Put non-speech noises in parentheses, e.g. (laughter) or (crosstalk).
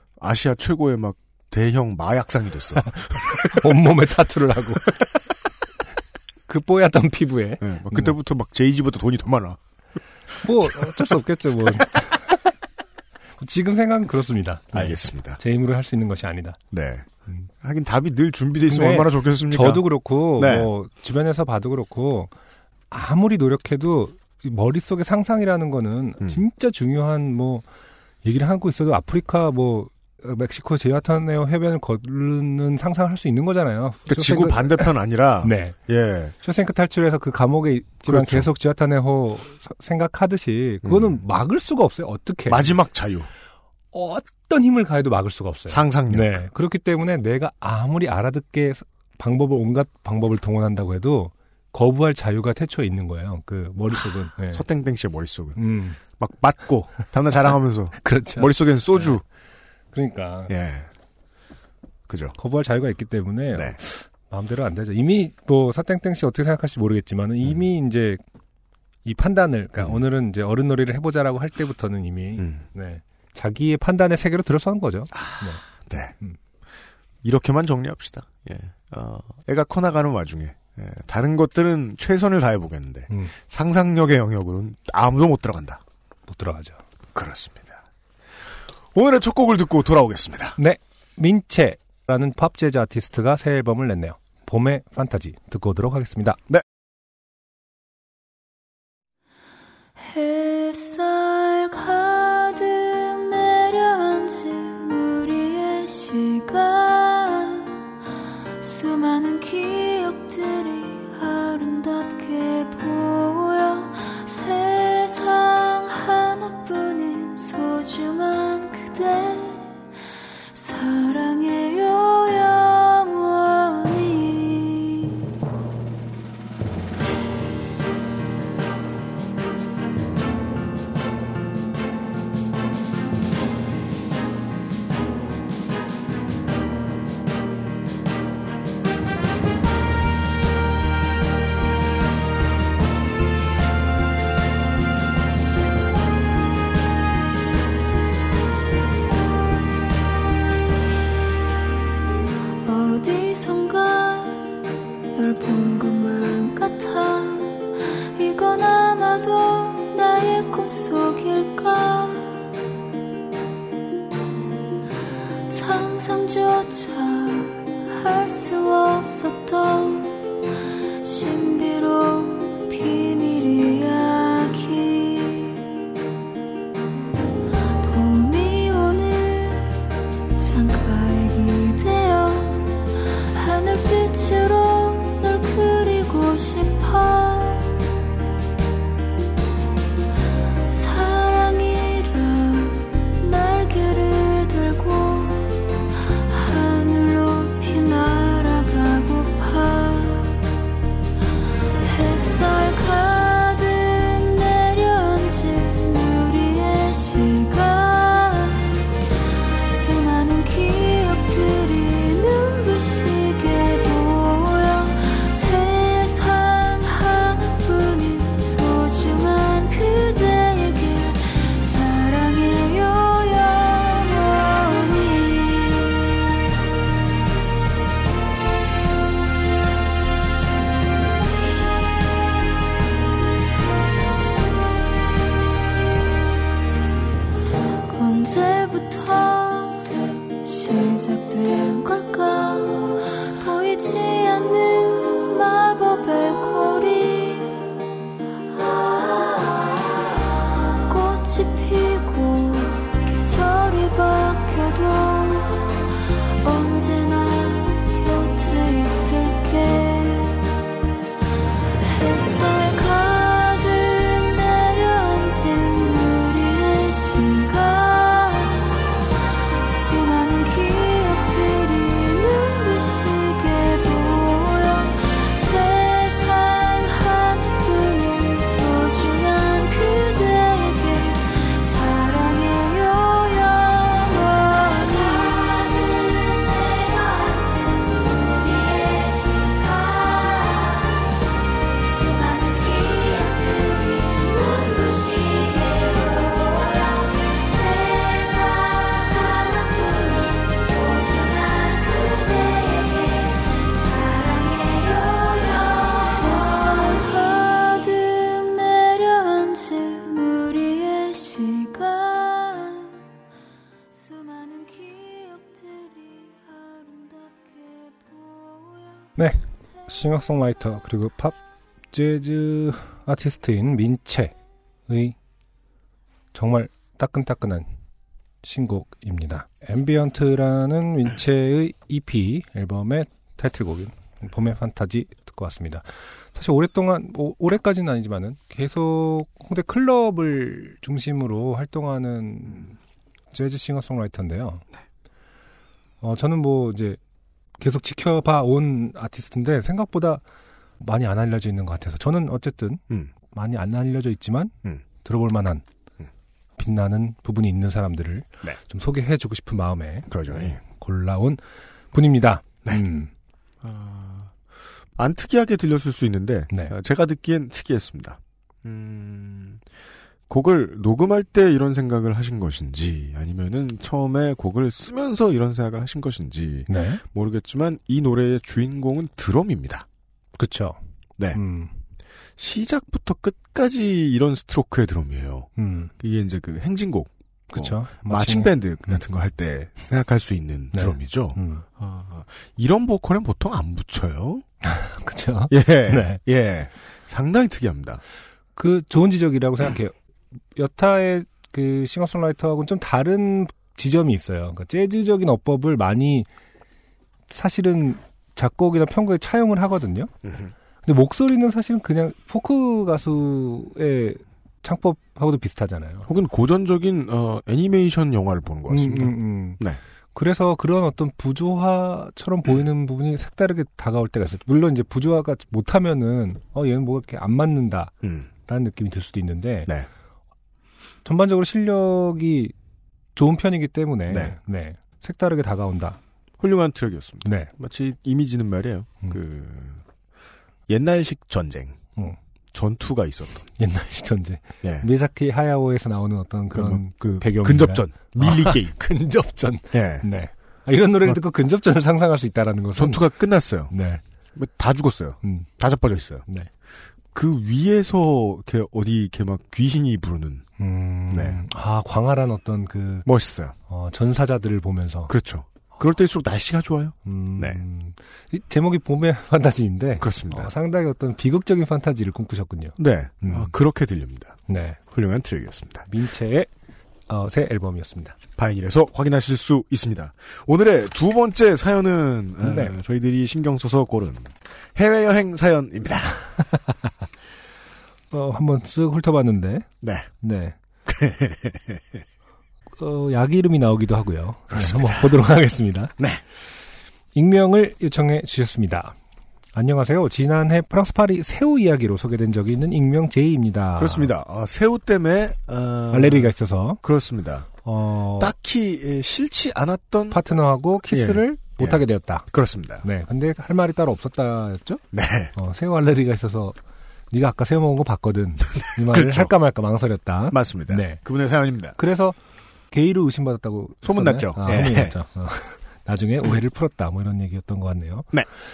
아시아 최고의 막 대형 마약상이 (laughs) 됐어. 온몸에 타투를 하고. (laughs) 그 뽀얗던 피부에. 네, 막 그때부터 막 제이지보다 돈이 더 많아. 뭐, 어쩔 수 없겠죠, 뭐. 지금 생각은 그렇습니다. 네. 알겠습니다. 제 힘으로 할 수 있는 것이 아니다. 네. 음. 하긴 답이 늘 준비돼 있으면 근데 얼마나 좋겠습니까? 저도 그렇고, 네. 뭐, 주변에서 봐도 그렇고, 아무리 노력해도 이 머릿속에 상상이라는 거는 음. 진짜 중요한 뭐, 얘기를 하고 있어도 아프리카 뭐, 어, 멕시코 제와타네오 해변을 걸는 상상을 할 수 있는 거잖아요. 그러니까 지구 쇼생크- 반대편 아니라 (laughs) 네. 예. 쇼생크 탈출해서 그 감옥에 있지만 그렇죠. 계속 지하탄의호 생각하듯이 그거는 음. 막을 수가 없어요. 어떻게 마지막 자유. 어떤 힘을 가해도 막을 수가 없어요. 상상력. 네 그렇기 때문에 내가 아무리 알아듣게 방법을 온갖 방법을 동원한다고 해도 거부할 자유가 태초에 있는 거예요. 그 머릿속은 네. 서땡땡 씨의 머릿속은 (laughs) 음 막 (laughs) 맞고 다음날 자랑하면서 그렇죠. 머릿속엔 소주. 그러니까 예. 그죠. 거부할 자유가 있기 때문에 네. 마음대로 안 되죠. 이미 뭐 사땡땡 씨 어떻게 생각할지 모르겠지만 이미 이제 이 판단을 그러니까 음. 오늘은 이제 어른놀이를 해보자라고 할 때부터는 이미 음. 네. 자기의 판단의 세계로 들어서는 거죠. 네. 음. 이렇게만 정리합시다. 예. 어, 애가 커나가는 와중에 예. 다른 것들은 최선을 다해 보겠는데 음. 상상력의 영역으로는 아무도 못 들어간다. 못 들어가죠. 그렇습니다. 오늘의 첫 곡을 듣고 돌아오겠습니다. 네. 민채라는 팝 재즈 아티스트가 새 앨범을 냈네요. 봄의 판타지 듣고 오도록 하겠습니다. 햇살 가득 내려앉은 우리의 시간 수많은 기억들이 아름답게 보여 세상 하나뿐인 소중한 그대 사랑해요 영원히 어디선가 널 본 것만 같아 이건 아마도 나의 꿈속일까 상상조차 할 수 없었던 신비로운 비밀 이야기 봄이 오는 창가에 기대어 하늘빛으로 널 그리고 싶어 사랑이란 날개를 들고 하늘 높이 날아가고파 햇살 가득 내려앉은 우리의 시간 수많은 기억들이 눈부시게 보여 세상 하나뿐인 소중한 그대에게 사랑해요 영원히 언제부터 시작된 걸까 보이지 않는 마법의 고리 꽃이 피고 계절이 바뀌어도 언제나 곁에 있을게 햇살 가득 내려앉은 우리의 시간 수많은 기억들이 눈부시게 보여 세상 하나뿐인 소중한 그대에게 사랑해요 영원히 네, 싱어송라이터 그리고 팝 재즈 아티스트인 민채의 정말 따끈따끈한 신곡입니다. 앰비언트라는 민채의 EP 앨범의 타이틀곡인 봄의 판타지 듣고 왔습니다. 사실 오랫동안 뭐 올해까지는 아니지만은 계속 홍대 클럽을 중심으로 활동하는 재즈 싱어송라이터인데요. 어, 저는 뭐 이제 계속 지켜봐 온 아티스트인데 생각보다 많이 안 알려져 있는 것 같아서 저는 어쨌든 음. 많이 안 알려져 있지만 음. 들어볼 만한 음. 빛나는 부분이 있는 사람들을 네. 좀 소개해주고 싶은 마음에 그러죠. 예. 골라온 분입니다. 네. 음, 아, 안 특이하게 들렸을 수 있는데 네. 아, 제가 듣기엔 특이했습니다. 음, 곡을 녹음할 때 이런 생각을 하신 것인지 아니면은 처음에 곡을 쓰면서 이런 생각을 하신 것인지 네, 모르겠지만 이 노래의 주인공은 드럼입니다. 그렇죠. 네. 음, 시작부터 끝까지 이런 스트로크의 드럼이에요. 음, 이게 이제 그 행진곡, 그렇죠. 어. 마칭 밴드 같은 거 할 때 생각할 수 있는 음. 네. 드럼이죠. 음, 아, 이런 보컬은 보통 안 붙여요. 그렇죠. (laughs) 예, 네. 예, 상당히 특이합니다. 그 좋은 지적이라고 생각해요. 여타의 그 싱어송라이터하고는 좀 다른 지점이 있어요. 그러니까 재즈적인 어법을 많이 사실은 작곡이나 편곡에 차용을 하거든요. 근데 목소리는 사실은 그냥 포크 가수의 창법하고도 비슷하잖아요. 혹은 고전적인 어, 애니메이션 영화를 보는 것 같습니다. 음, 음, 음. 네. 그래서 그런 어떤 부조화처럼 보이는 부분이 색다르게 다가올 때가 있어요. 물론 이제 부조화가 못하면은 어 얘는 뭐가 이렇게 안 맞는다. 음, 라는 느낌이 들 수도 있는데 네. 전반적으로 실력이 좋은 편이기 때문에 네. 네. 색다르게 다가온다. 훌륭한 트랙이었습니다. 네. 마치 이미지는 말이에요. 음. 그 옛날식 전쟁, 음. 전투가 있었던. 옛날 시전제 예. 미사키 하야오에서 나오는 어떤 그러니까 뭐 그런 그 배경이나. 근접전, 뭐 밀리 게임. 근접전. 예. 네. 아, 이런 어. 노래를 듣고 근접전을 상상할 수 있다라는 것은 전투가 끝났어요. 네. 뭐다 죽었어요. 음. 다 자빠져 있어요. 네. 그 위에서 이렇게 어디 이렇게 막 귀신이 부르는 음. 네. 아, 광활한 어떤 그 멋있어요. 어, 전사자들을 보면서 그렇죠. 그럴 때일수록 날씨가 좋아요. 음. 네. 이 제목이 봄의 (laughs) 판타지인데 그렇습니다. 어, 상당히 어떤 비극적인 판타지를 꿈꾸셨군요. 네, 음. 아, 그렇게 들립니다. 네. 훌륭한 트랙이었습니다. 민채의 어, 새 앨범이었습니다. 바이닐에서 확인하실 수 있습니다. 오늘의 두 번째 사연은 아, 네. 저희들이 신경 써서 고른 해외 여행 사연입니다. 어, 한번 쓱 훑어봤는데, 네, 네. (laughs) 어, 약 이름이 나오기도 하고요. 네, 한번 보도록 하겠습니다. (laughs) 네. 익명을 요청해 주셨습니다. 안녕하세요. 지난해 프랑스 파리 새우 이야기로 소개된 적이 있는 익명 제이입니다. 그렇습니다. 아, 새우 때문에 어, 알레르기가 있어서 그렇습니다. 어, 딱히 예, 싫지 않았던 파트너하고 키스를 예. 못하게 되었다. 그렇습니다. 네, 근데 할 말이 따로 없었다였죠? 네, (laughs) 어, 새우 알레르기가 있어서 네가 아까 새우 먹은 거 봤거든. 이 말을 (laughs) 그렇죠. 할까 말까 망설였다. 맞습니다. 네. 그분의 사연입니다. 그래서 게이로 의심받았다고 소문났죠. 했었나요? 아, 예. 소문났죠. 어. (laughs) 나중에 오해를 풀었다 뭐 이런 얘기였던 것 같네요. 네.